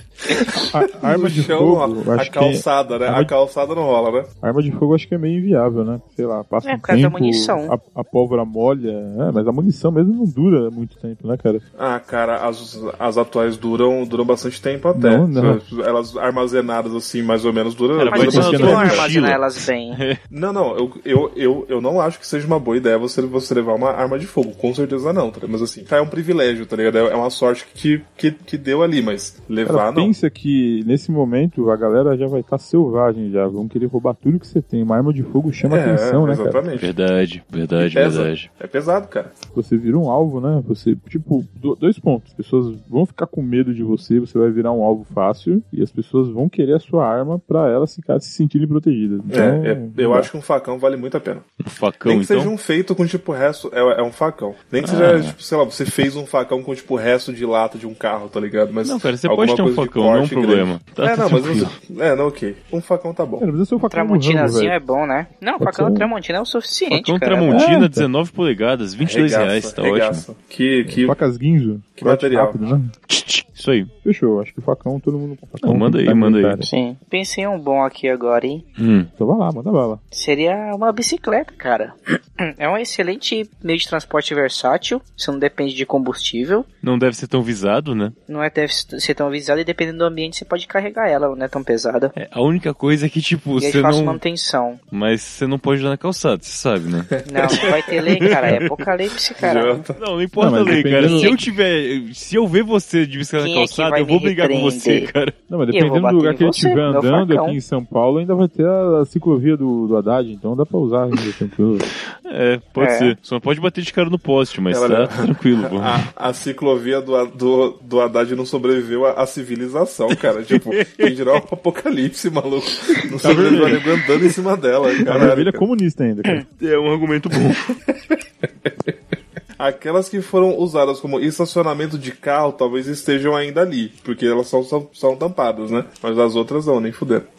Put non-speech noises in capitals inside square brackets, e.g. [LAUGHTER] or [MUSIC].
A, arma No [LAUGHS] de chão, fogo, eu ó, a acho que é- calçada, né? arma A de- calçada não rola, né? arma de fogo acho que é meio inviável, né? Sei lá, passa É, um por causa da tempo, munição. A, a pólvora molha, é, mas a munição mesmo não dura muito tempo, né, cara? Ah, cara, as, as atuais duram, duram bastante tempo até. Não, não. Elas armazenadas assim, mais ou menos, duram. Cara, duram Mas Vai eles não ter bastante que vão tempo. andar de armazenar mochila. elas bem. Não, não, eu, eu, eu, eu não acho que seja uma boa ideia você, você levar uma arma de fogo, com certeza não, tá ligado? mas assim, tá, é um privilégio, tá ligado? É uma sorte que, que, que deu ali, mas Cara, levar não. pensa que nesse momento a galera já vai estar selvagem já, vão querer roubar tudo que você tem. Uma arma de fogo chama é, atenção, né, cara? exatamente. Verdade, verdade, Pesa. verdade. É pesado, cara. Você vira um alvo, né? Você, tipo, do- dois pontos. As pessoas vão ficar com medo de você, você vai virar um alvo fácil, e as pessoas vão querer a sua arma pra elas ficarem se sentirem protegidas. É, Então, é, eu acho que um facão vale muito a pena. Um facão, Nem que então. Ah. seja um feito com tipo resto. É, é um facão. Nem que seja, tipo, sei lá, você fez um facão com tipo resto de lata de um carro, tá ligado? Mas Não, cara, você alguma pode ter um coisa de facão, não é um porte grande. problema. Tá é, não, mas tranquilo. você. É, não, ok. Um facão tá bom. Cara, mas eu sou facão no rango, Tramontinazinho um velho. é bom, né? Não, Pode facão ser um- Tramontina é o suficiente, Facão cara. Tramontina, É, 19 polegadas, 22 Regaça, reais, tá ótimo. regaça. Que, que Facas guinzo. Que corte material. Rápido, né? Isso aí. Fechou, acho que facão, todo mundo com facão. Não, manda aí, Tá manda aí. militar. Sim. Pensei em um bom aqui agora, hein? Hum. Então vai lá, manda bala. Seria uma bicicleta, cara. É um excelente meio de transporte versátil. Você não depende de combustível. Não deve ser tão visado, né? Não é deve ser tão visada e dependendo do ambiente você pode carregar ela, não é tão pesada. É, a única coisa é que, tipo, e aí você faço não. manutenção. Mas você não pode dar na calçada, você sabe, [LAUGHS] né? Não, não vai ter lei, cara. É apocalipse, cara. idiota. Não, não importa Não, a mas lei, cara. dependendo- Se eu tiver. Se eu ver você de bicicleta na Quem é que calçada, vai eu vou me brigar com você, repreender? cara. Não, mas E eu dependendo vou do bater lugar em que a você, gente estiver meu andando facão. aqui em São Paulo, ainda vai ter a, a ciclovia do, do Haddad, então dá pra usar ainda, tranquilo. É, pode É. ser. Só não pode bater de cara no poste, mas Olha, tá tranquilo, [LAUGHS] pô. A, a ciclovia do, do, do Haddad não sobreviveu à, à civilização, cara. [LAUGHS] Tipo, quem dirá o apocalipse, maluco. Não Tá sobreviveu a nego andando em cima A dela. Caralho, maravilha é cara. comunista ainda, cara. É um argumento bom. Aquelas que foram usadas como estacionamento de carro talvez estejam ainda ali, porque elas são, são, são tampadas, né? Mas as outras não, nem [LAUGHS] fuder.